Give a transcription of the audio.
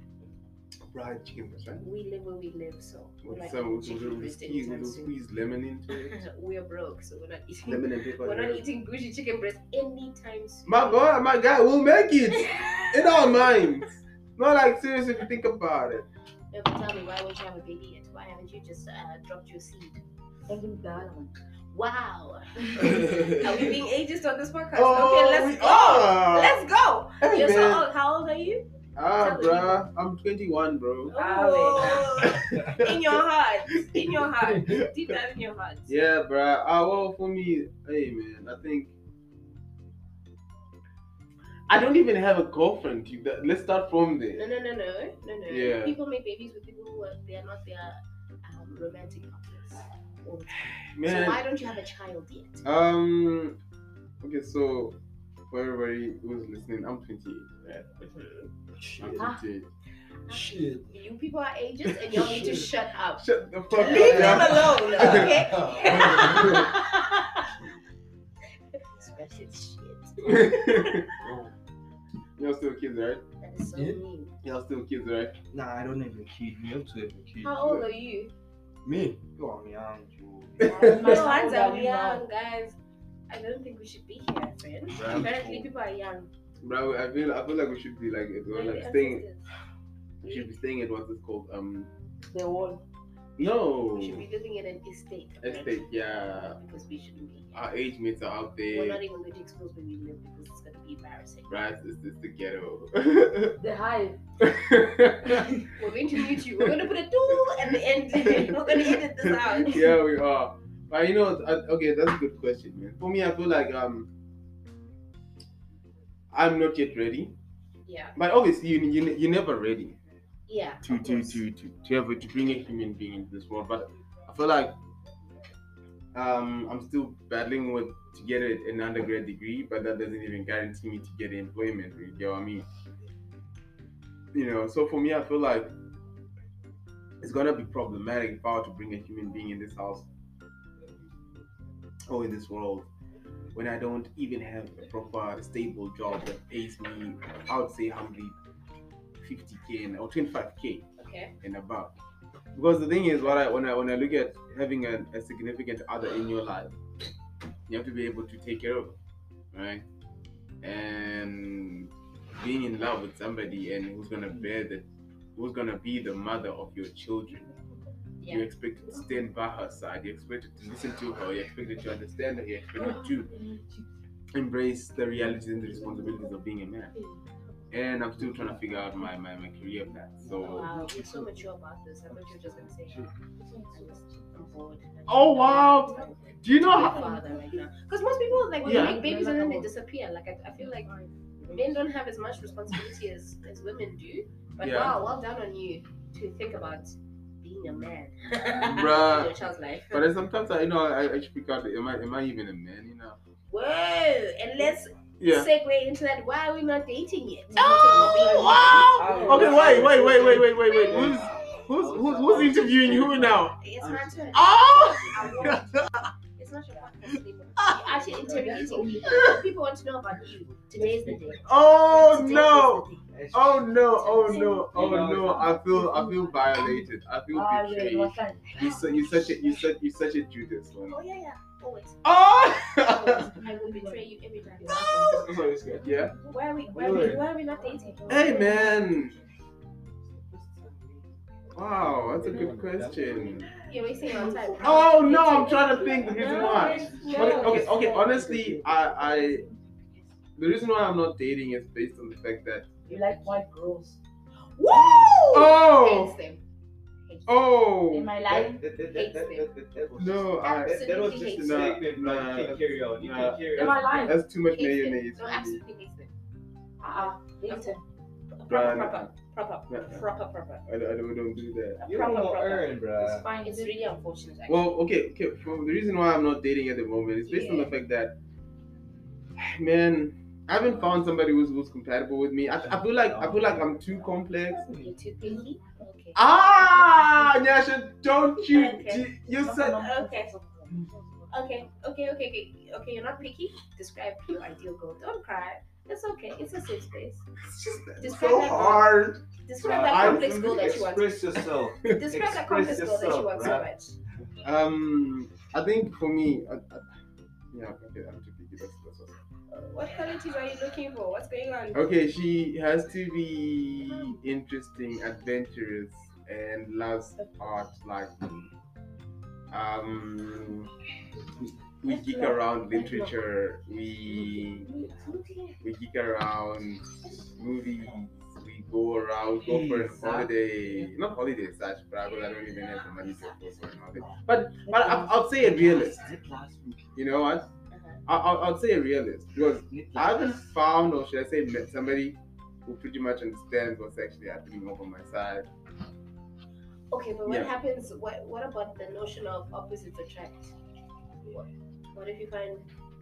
Fried chicken breast, right? we live where we live, so we're With not some eating with chicken little breast squeeze, anytime little soon. squeeze lemon into it. we are broke, so we're not eating lemon and pepper. we're yeah. not eating Gucci chicken breast anytime soon. My God, my God, we'll make it in our minds. No, like seriously, if you think about it. No, but tell me, why won't you have a baby yet? Why haven't you just uh, dropped your seed? Send him the other one. Wow. Are we oh, being ageist on this podcast? okay, we let's go. are. Let's go. hey, You're man. so old. How old are you? Ah, Tell the bruh, I'm 21, bro. Oh, in your heart. In your heart. Deep down in your heart. Yeah, bruh. Ah, well, for me, hey, man, I think. I don't even have a girlfriend. You- that- Let's start from No, there. no, no, no, no, no. Yeah. People make babies with people who are, they are not their um, romantic partners. all the time. So why Man, don't you have a child yet? um, okay, so for everybody who's listening, I'm 28. right? I'm Shit. Ah. 28. Shit. You people are ages and y'all need to shut up. Shut the fuck Leave up. them yeah. alone, okay? Especially shit. You're still kids, right? That is so Yeah. mean. You're still kids, right? Nah, I don't have a kid. You have to have a kid. How old are you? Me? You are young, you. My How hands old are you now? young, guys. I don't think we should be here, friend. Bro, Apparently, people are young. bro, I feel I feel like we should be like at Maybe like us staying. sisters. We should be staying at what's it called? Um, The wall. no, We should be living in an estate. apparently, estate. uh, Yeah, Because we shouldn't be here. our age mates are out We're not there. even going to expose where we live because it's going to be embarrassing. Right, it's just the ghetto. The hive. We're going to mute you. We're going to put a tool at the end. We're going to edit this out. yeah, we are. But you know, I, okay, that's a good question, man. For me, I feel like um, I'm not yet ready. Yeah. But obviously, you you you're never ready. Yeah. to of to course. to to to have to bring a human being into this world. But I feel like um I'm still battling with to get a, an undergrad degree, but that doesn't even guarantee me to get employment. You get what I mean? You know, so for me, I feel like it's gonna be problematic if I were to bring a human being in this house or in this world when I don't even have a proper stable job that pays me, I would say humbly 50k and or 25k Okay. and above. Because the thing is, what I when I when I look at having a, a significant other in your life, you have to be able to take care of, it, right? And being in love with somebody and who's gonna bear the, who's gonna be the mother of your children. Yeah. You expected to stand by her side. You expected to listen to her. You expected to understand her. You expected to embrace the realities and the responsibilities of being a man. And I'm still trying to figure out my my, my career path. So. Wow, you're so mature about this. I thought you were just going to say, I'm bored. Oh, wow. Do you know how? Because most people like Yeah. they make babies and then they disappear. Like I, I feel like men don't have as much responsibility as, as women do. But Yeah. wow, well done on you to think about being a man in your Bruh. child's life. But then sometimes I, you know, I, I speak out. Am I, am I even a man? You know? Whoa! And let's Yeah. segue into that. Why are we not dating yet? Oh, wow. Okay. Wait. Wait. Wait. Wait. Wait. Wait. Wait. Who's who's who's, who's interviewing who now? It's my turn. Oh. I want- It's not your podcast anymore. I actually interrogating people. People want to know about you. Today's the day. Oh Today's no! the day. Oh no! Oh no! Oh no! I feel I feel violated. I feel Ah, yeah, betrayed. what's that? You su- you such a you such you such a Judas one. Oh yeah, yeah. Always. Oh! I will betray you every time. yeah. Why are we? Why are we? Why are we not dating? Hey man! Wow, that's a good question. You're wasting our time. Oh no! I'm trying to think the reason No, why. it's Okay, not. okay, okay. Honestly, I I the reason why I'm not dating is based on the fact that You like white girls. oh Hates them. Hates them. oh In my life, no I That was just a statement, Nah, man. You can carry on. You nah. can carry on. in my life. that's too much Hates them. mayonnaise. No, for me. absolutely hates them. Ah, later. Proper, Nah, nah. proper, proper, Nah, nah. proper, proper. I don't, I don't, don't uh, do that. A You don't proper, want to proper. earn, It's bruh. fine. It's really unfortunate. Actually. Well, okay, okay. For the reason why I'm not dating at the moment is based on the Yeah. fact that, man, I haven't found somebody who's who's compatible with me. I, I feel like I feel like I'm too complex. You're too picky. Okay. Ah, Nyasha, don't you? Okay. You said okay. Okay, okay, okay, okay, okay. You're not picky. Describe your ideal goal. Don't cry. It's okay. It's a safe space. it's just Describe so that- hard. Describe Well, that I complex goal that you want. Express yourself. Describe that complex express goal that you yourself, want so right? much. Um, I think for me, I, I, yeah, okay, I'm too picky. That's, that's what's What qualities are you looking for? What's going on? Okay, she has to be interesting, adventurous, and loves art like me. Um, we geek around literature. We we geek around movies. We go around, go for a Exactly. holiday. Not holiday as such, but I don't even have the money to go for a holiday. But but I, I'll say a realist. You know what? I, I'll, I'll say a realist because I haven't found, or should I say, met somebody who pretty much understands what's actually happening over my side. Okay, but what Yeah. happens? What What about the notion of opposites attract? What, what if you find